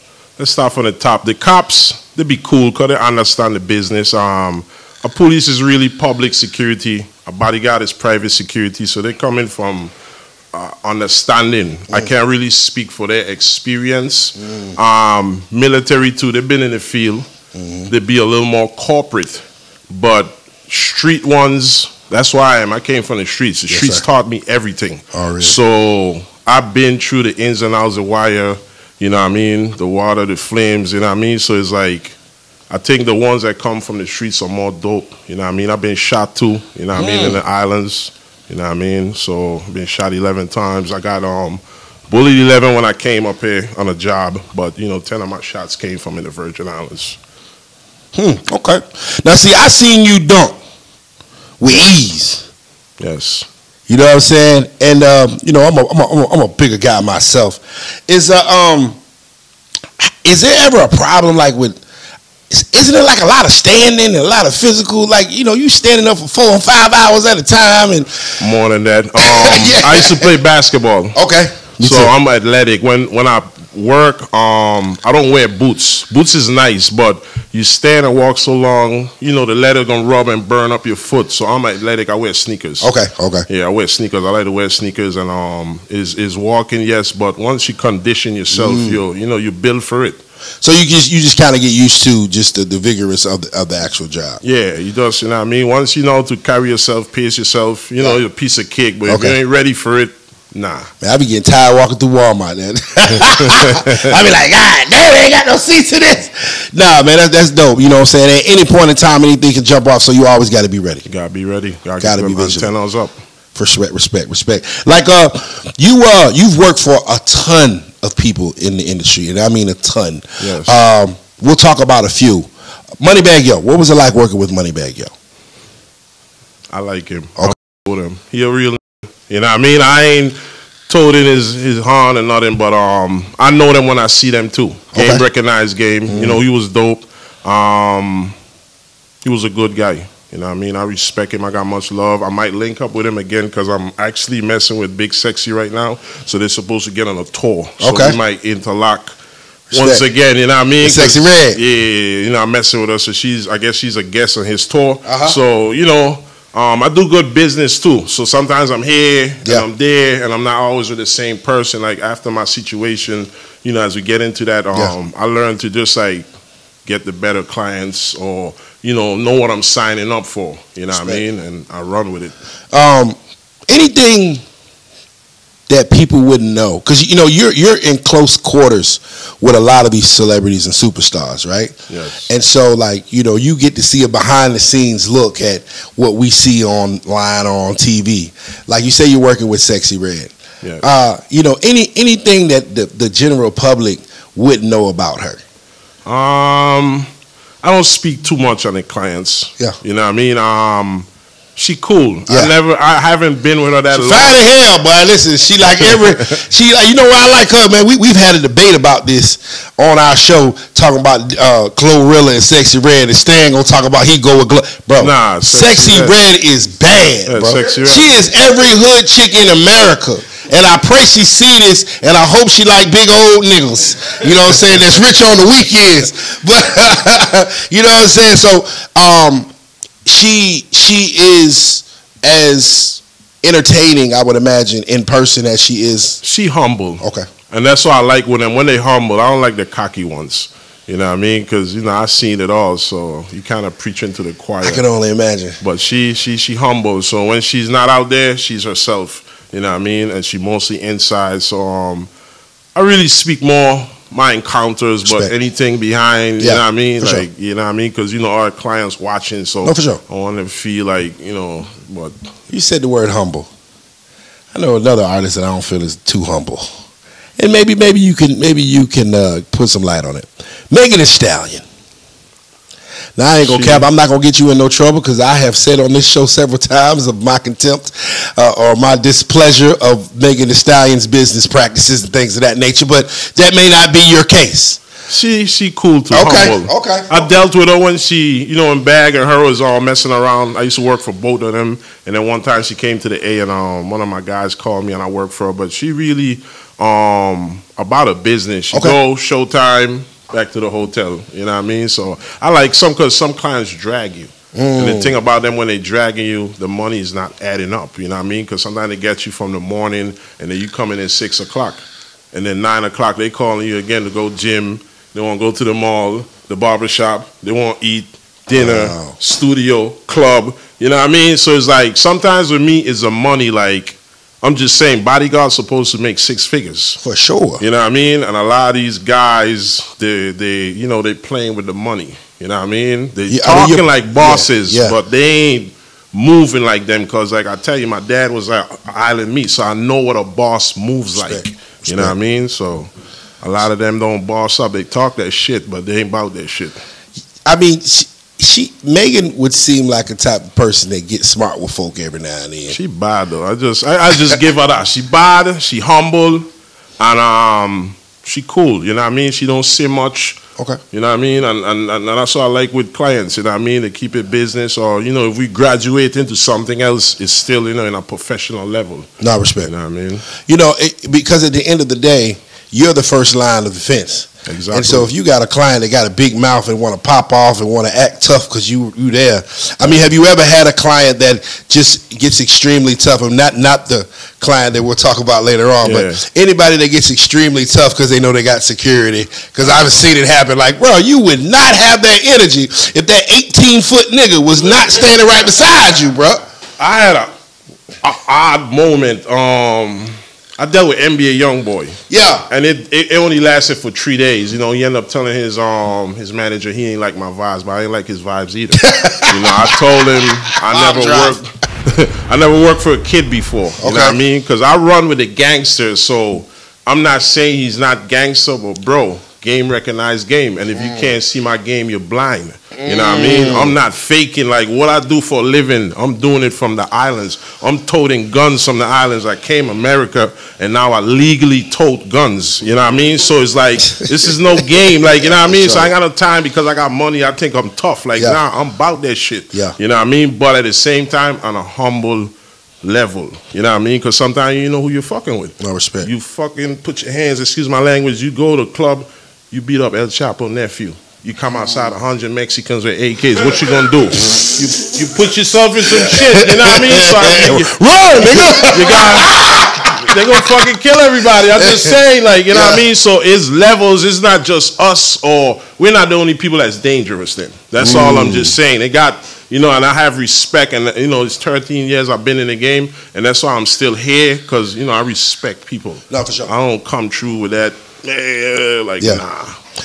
let's start from the top. The cops, they be cool because they understand the business. Um, a police is really public security. A bodyguard is private security. So they come in from uh, understanding. I can't really speak for their experience. Um, military too. They've been in the field. They'd be a little more corporate, but street ones. That's why I am. I came from the streets. The Yes, streets sir. taught me everything. Oh, really? So I've been through the ins and outs of wire. You know what I mean? The water, the flames. You know what I mean? So it's like. I think the ones that come from the streets are more dope. You know what I mean? I've been shot too. You know what I mean? In the islands. You know what I mean? So I've been shot 11 times. I got um bullied 11 when I came up here on a job, but you know 10 of my shots came from in the Virgin Islands. Hmm. Okay. Now, see, I seen you dunk with ease. Yes. You know what I'm saying? And um, you know, I'm a, I'm a, I'm a, I'm a bigger guy myself. Is uh, um, is there ever a problem like with? Is- Isn't it like a lot of standing and a lot of physical? Like you know, you standing up for four and five hours at a time, and More than that. Um, Yeah. I used to play basketball. okay, Me so too. I'm athletic. When when I work, um, I don't wear boots. Boots is nice, but you stand and walk so long, you know the leather gonna rub and burn up your foot. So I'm athletic. I wear sneakers. okay, okay. Yeah, I wear sneakers. I like to wear sneakers, and um, is is walking yes, but once you condition yourself, Mm. you you know you build for it. So you just you just kind of get used to just the, the vigorous of the, of the actual job. Yeah, you just you know what I mean. Once you know to carry yourself, pace yourself, you know you're a piece of cake. But if you ain't ready for it, nah. Man, I be getting tired walking through Walmart, man. I be like, God damn, ain't got no seats to this. Nah, man, that's, that's dope. You know what I'm saying? At any point in time, anything can jump off, so you always got to be ready. You gotta be ready. Gotta, Gotta be vigilant. antennas up. For respect, respect, respect. Like, uh, you uh, you've worked for a ton of people in the industry, and I mean a ton. Yes. Um, we'll talk about a few. Moneybagg Yo, what was it like working with Moneybagg Yo? I like him. Okay. I with him. He a real. You know what I mean? I ain't told in his his horn or nothing, but um, I know them when I see them too. Game Okay. recognized game. You know, he was dope. Um, he was a good guy. You know what I mean? I respect him. I got much love. I might link up with him again because I'm actually messing with Big Sexy right now. So they're supposed to get on a tour. So Okay. we might interlock once again. You know what I mean? Sexyy Red. Yeah, you know, I'm messing with her. So she's, I guess she's a guest on his tour. Uh-huh. So, you know, um, I do good business too. So sometimes I'm here Yeah. and I'm there and I'm not always with the same person. Like after my situation, you know, as we get into that, um, Yeah. I learned to just like get the better clients or, you know, know what I'm signing up for. You know what I mean? And I run with it. Um, anything that people wouldn't know, because you know you're you're in close quarters with a lot of these celebrities and superstars, right? Yes. And so, like you know, you get to see a behind the scenes look at what we see online or on TV. Like you say, you're working with Sexyy Red. Yes. Uh, you know, any anything that the, the general public wouldn't know about her. Um, I don't speak too much on the clients. Yeah. You know what I mean? Um, she cool. Yeah. I never, I haven't been with her that long. Fine as hell, boy. Listen, she like every she like you know why I like her, man. We we've had a debate about this on our show, talking about uh Glorilla and Sexyy Red, and Stan gonna talk about he go with Glo- bro. Nah, Sexy, Sexyy Red. is bad, Yeah, bro. Red. She is every hood chick in America. And I pray she see this, and I hope she like big old niggas. You know what I'm saying? That's rich on the weekends. But you know what I'm saying? So um, she she is as entertaining, I would imagine, in person as she is. She humble. Okay. And that's why I like when them when they humble. I don't like the cocky ones. You know what I mean? Because you know I've seen it all, so you kind of preaching to the choir. I can only imagine. but she she she humble. So when she's not out there, she's herself. You know what I mean? And she mostly inside. So um, I really speak more my encounters, Respect. but anything behind, you Yeah, know what I mean? for sure. Like you know what I mean? Because you know our clients watching, so No, for sure. I want to feel like you know, but You said the word humble. I know another artist that I don't feel is too humble, and maybe maybe you can maybe you can uh, put some light on it. Megan Thee Stallion. Now I ain't gonna cap. I'm not gonna get you in no trouble because I have said on this show several times of my contempt uh, or my displeasure of Megan Thee Stallion's business practices and things of that nature. But that may not be your case. She she cool too. Okay, humble. okay, I dealt with her when she, you know, in Bag and her was all messing around. I used to work for both of them, and then one time she came to the A, and um, one of my guys called me, and I worked for her. But she really um about a business. She Okay. go showtime back to the hotel. You know what I mean? So I like some because some clients drag you. And Mm. the thing about them when they dragging you, the money is not adding up. You know what I mean? Because sometimes they get you from the morning, and then you come in at six o'clock, and then nine o'clock they calling you again to go gym. They want to go to the mall, the barber shop. They want to eat dinner, Wow. studio, club. You know what I mean? So it's like sometimes with me, it's a money like. I'm just saying, bodyguard's supposed to make six figures. For sure. You know what I mean? And a lot of these guys, they they you know they playing with the money. You know what I mean? They Yeah, I mean, talking like bosses, yeah, yeah. but they ain't moving like them. Cause like I tell you, my dad was at Island Meat, so I know what a boss moves Respect. like. You know what I mean? So a lot of them don't boss up. They talk that shit, but they ain't about that shit. I mean, she, Megan would seem like a type of person that gets smart with folk every now and then. She bad though. I just I, I just give her that. She bad. She humble, and um she cool. You know what I mean? She don't say much. Okay. You know what I mean? And, and, and that's what I like with clients, you know what I mean? They keep it business or, you know, if we graduate into something else, it's still, you know, in a professional level. No respect. You know what I mean? You know, it, because at the end of the day, you're the first line of defense. Exactly. And so if you got a client that got a big mouth and want to pop off and want to act tough because you you there, I mean, have you ever had a client that just gets extremely tough? And not not the client that we'll talk about later on, Yeah. but anybody that gets extremely tough because they know they got security. Because I've seen it happen. Like, bro, you would not have that energy if that 18 foot nigga was not standing right beside you, bro. I had a, a odd moment. Um, I dealt with NBA Youngboy. Yeah. And it, it, it only lasted for three days. You know, he ended up telling his um his manager he ain't like my vibes, but I ain't like his vibes either. you know, I told him I never worked. I never worked for a kid before. You know what I mean? Because I run with the gangsters, so I'm not saying he's not gangster, but bro, game recognized game. And if Mm. you can't see my game, you're blind. You know what I mean? I'm not faking like what I do for a living. I'm doing it from the islands. I'm toting guns from the islands. I came America and now I legally tote guns. You know what I mean? So it's like this is no game. Like you know what I mean? So I got no time because I got money. I think I'm tough. Like Yeah. nah, I'm about that shit. Yeah. You know what I mean? But at the same time, on a humble level. You know what I mean? Because sometimes you know who you're fucking with. No respect. You fucking put your hands, excuse my language, you go to club, you beat up El Chapo nephew. You come outside a hundred Mexicans with AKs. What you gonna do? You you put yourself in some shit. You know what I mean? So I mean, Run, nigga. you got they gonna fucking kill everybody. I'm just saying, like you know what I mean. So it's levels. It's not just us or we're not the only people that's dangerous. Then that's all I'm just mm. saying. They got you know, and I have respect, and you know, it's 13 years I've been in the game, and that's why I'm still here because you know I respect people. No, for sure. I don't come true with that. Eh, like Yeah. nah.